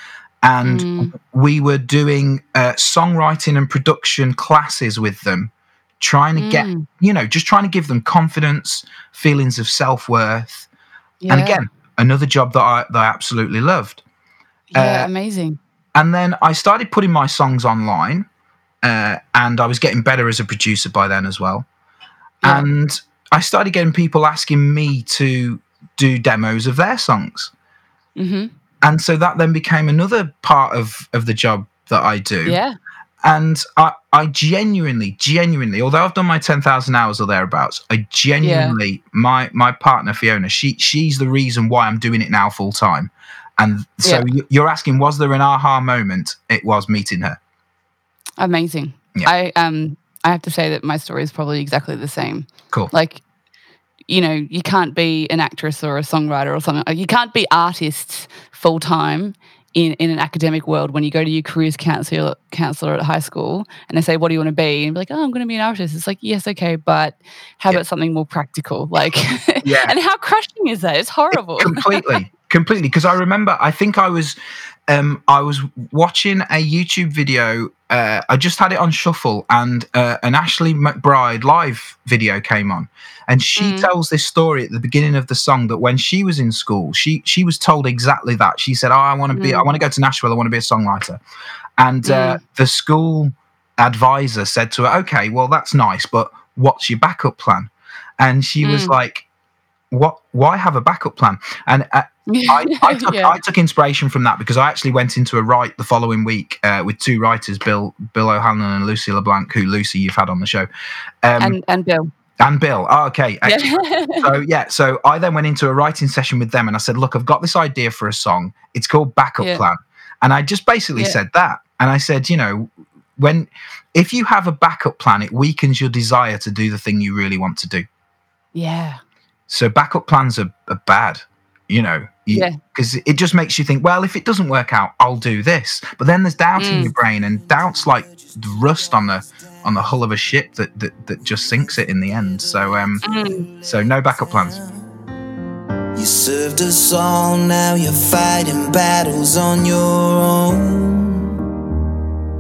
And Mm. we were doing uh, songwriting and production classes with them, trying to get, Mm. you know, just trying to give them confidence, feelings of self worth. yeah. And again, another job that I, that I absolutely loved. yeah, uh, amazing. And then I started putting my songs online, uh, and I was getting better as a producer by then as well. Yeah. And I started getting people asking me to do demos of their songs, hmm and so that then became another part of of the job that I do. Yeah. And I, I genuinely, genuinely, although I've done my ten thousand hours or thereabouts, I genuinely, my my partner Fiona, she she's the reason why I'm doing it now full time. And so Yeah. you- you're asking, was there an aha moment? It was meeting her. Amazing. Yeah. I um I have to say that my story is probably exactly the same. Cool. Like, you know, you can't be an actress or a songwriter or something. You can't be artists full time in, in an academic world when you go to your careers counselor counselor at high school and they say what do you want to be and be like oh i'm going to be an artist it's like yes okay but how Yeah. about something more practical like Yeah. and how crushing is that it's horrible completely completely because i remember i think i was um i was watching a youtube video uh, i just had it on shuffle and uh, an Ashley McBryde live video came on and she Mm. tells this story at the beginning of the song that when she was in school she she was told exactly that she said oh i want to be Mm. i want to go to nashville i want to be a songwriter and uh, the school advisor said to her okay well that's nice but what's your backup plan and she was Mm. like what why have a backup plan and uh, I, I, took, yeah. I took inspiration from that because I actually went into a write the following week uh, with two writers, Bill Bill O'Hanlon and Lucy LeBlanc, who Lucy you've had on the show, um, and, and and bill Bill. Oh, okay, yeah. So yeah, so I then went into a writing session with them, and I said, "Look, I've got this idea for a song. It's called Backup Yeah. Plan," and I just basically said that, and I said, you know, when if you have a backup plan, it weakens your desire to do the thing you really want to do. yeah So backup plans are, are bad, you know, Yeah. because it just makes you think, well, if it doesn't work out, I'll do this. But then there's doubt in Mm. your brain, and doubt's like rust on the on the hull of a ship that that, that just sinks it in the end. So um, Mm. so no backup plans. You served us all, now you're fighting battles on your own.